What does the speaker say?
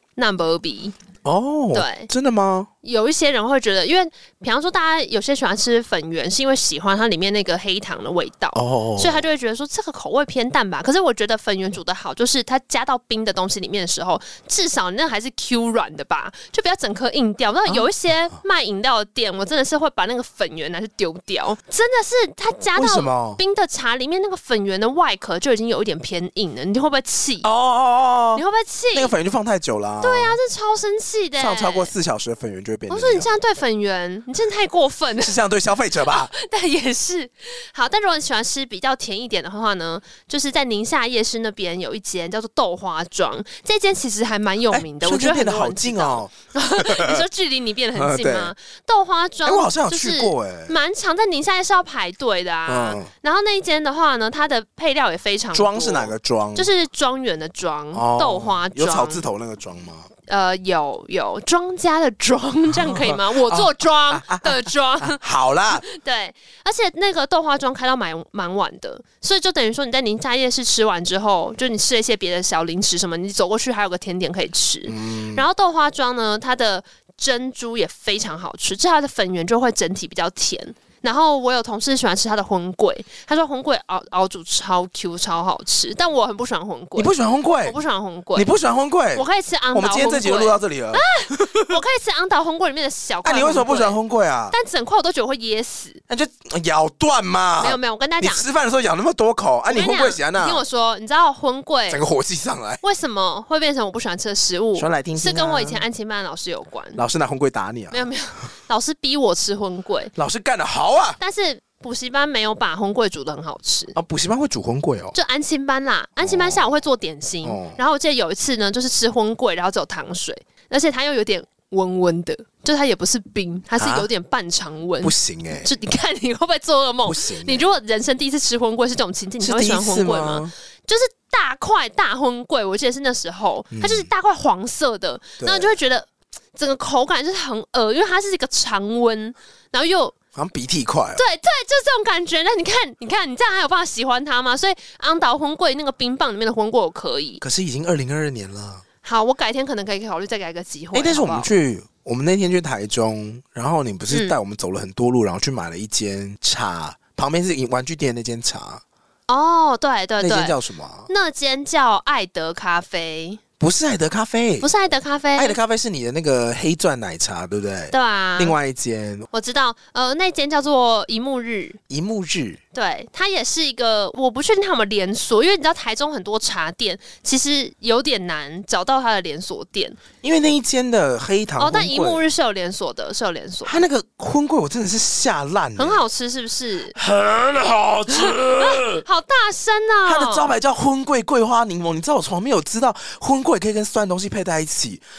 number B，哦，对真的吗？有一些人会觉得，因为比方说大家有些喜欢吃粉圆，是因为喜欢它里面那个黑糖的味道，哦，所以他就会觉得说这个口味偏淡吧。可是我觉得粉圆煮的好，就是它加到冰的东西里面的时候，至少那还是 Q 软的吧，就不要整颗硬掉。那啊有一些卖饮料的店，我真的是会把那个粉圆拿去丢掉，真的是它加为到什么？冰的茶里面那个粉圆的外壳就已经有一点偏硬了，你会不会气？哦哦哦你哦，会不会气？那个粉圆就放太久了、对啊，真的超生气的、上超过四小时的粉圆就会变我成那说你样。这样对粉圆，你真的太过分了。 是这样对消费者吧？但也是好，但如果你喜欢吃比较甜一点的话呢，就是在宁夏夜市那边有一间叫做豆花庄，这间其实还蛮有哎名的。瞬我觉间得很变得多好人知近道。哦！你说距离你变 得很嗯近吗？豆花哎、庄，我好像有就是去过哎、蛮长，但宁夏夜市要排队的啊。嗯然后那一间的话呢，它的配料也非常多庄是哪个庄？就是庄园的庄，哦豆花有庄，草字头那个庄吗？呃，有有庄家的庄， 这样 可以啊吗？我做庄的庄， 好啦，对，而且那个豆花庄开到蛮蛮晚的，所以就等于说你在宁夏夜市吃完之后，就你吃了一些别的小零食什么，你走过去还有个甜点可以吃。嗯然后豆花庄呢，它的珍珠也非常好吃，就是它的粉圆就会整体比较甜。然后我有同事喜欢吃它的荤桂，他说荤桂熬熬煮超 Q 超好吃，但我很不喜欢荤桂，你不喜欢红我贵不，喜欢荤桂你，不喜欢红贵我，可以吃昂哎我达们今天这烘集就录到桂，这里了。我可以吃昂达烘桂里面的小块。啊，你为什么不喜欢？烘桂啊？但整块我都觉得会噎死。那就咬断嘛。没有没有，我跟大啊你家讲，吃饭的时候咬那么多口啊？我跟你你会不会喜欢讲那你听我说，你知道荤桂整个火气上来？为什么会变成我不喜欢吃的食物？说来听听啊是跟我以前安亲班的老师有关。老师拿红桂打你啊没？有没 有，老师逼我吃荤桂，老师干的好啊！但是补习班没有把荤桂煮的很好吃。啊，补习班会煮红桂哦。就安亲班啦，安亲班下午会做点心，哦然后我记得有一次呢，就是吃荤桂，然后只有糖水，而且它又有点温温的，就它也不是冰，它是啊有点半常温。不行哎，就你看你会不会做噩梦不？行欸。你如果人生第一次吃荤桂是这种情境，你是还会第喜一欢次荤桂吗？吗？就是大块大荤桂，我记得是那时候，它就是大块黄色的，嗯对然后你就会觉得嘖整个口感就是很恶，因为它是一个常温，然后又好像鼻涕块哦。对对，就是这种感觉。那你看，你看，你这样还有办法喜欢它吗？所以昂岛荤桂那个冰棒里面的荤桂我可以，可是已经二零二二年了。好，我改天可能可以考虑再给一个机会。哎，但是我好们不好去，我们那天去台中，然后你不是嗯带我们走了很多路，然后去买了一间茶，旁边是玩具店的那间茶，哦，对对那间对。叫什么啊？那间叫爱德咖啡，不是爱德咖啡，不是爱德咖啡，爱德咖啡是你的那个黑钻奶茶，对不对？对啊。另外一间我知道，呃，那间叫做一幕日，一幕日，对，它也是一个，我不确定它有没有连锁，因为你知道台中很多茶店其实有点难找到它的连锁店因为那一间的黑糖哦。但荤一桂幕日是有连锁的，是有连锁，它那个荤桂我真的是吓烂了，很，好吃是不是？很好 吃。好大声哦！它的招牌叫荤桂桂花柠檬，你知道我从来没有知道荤桂可以跟酸的东西配在一起，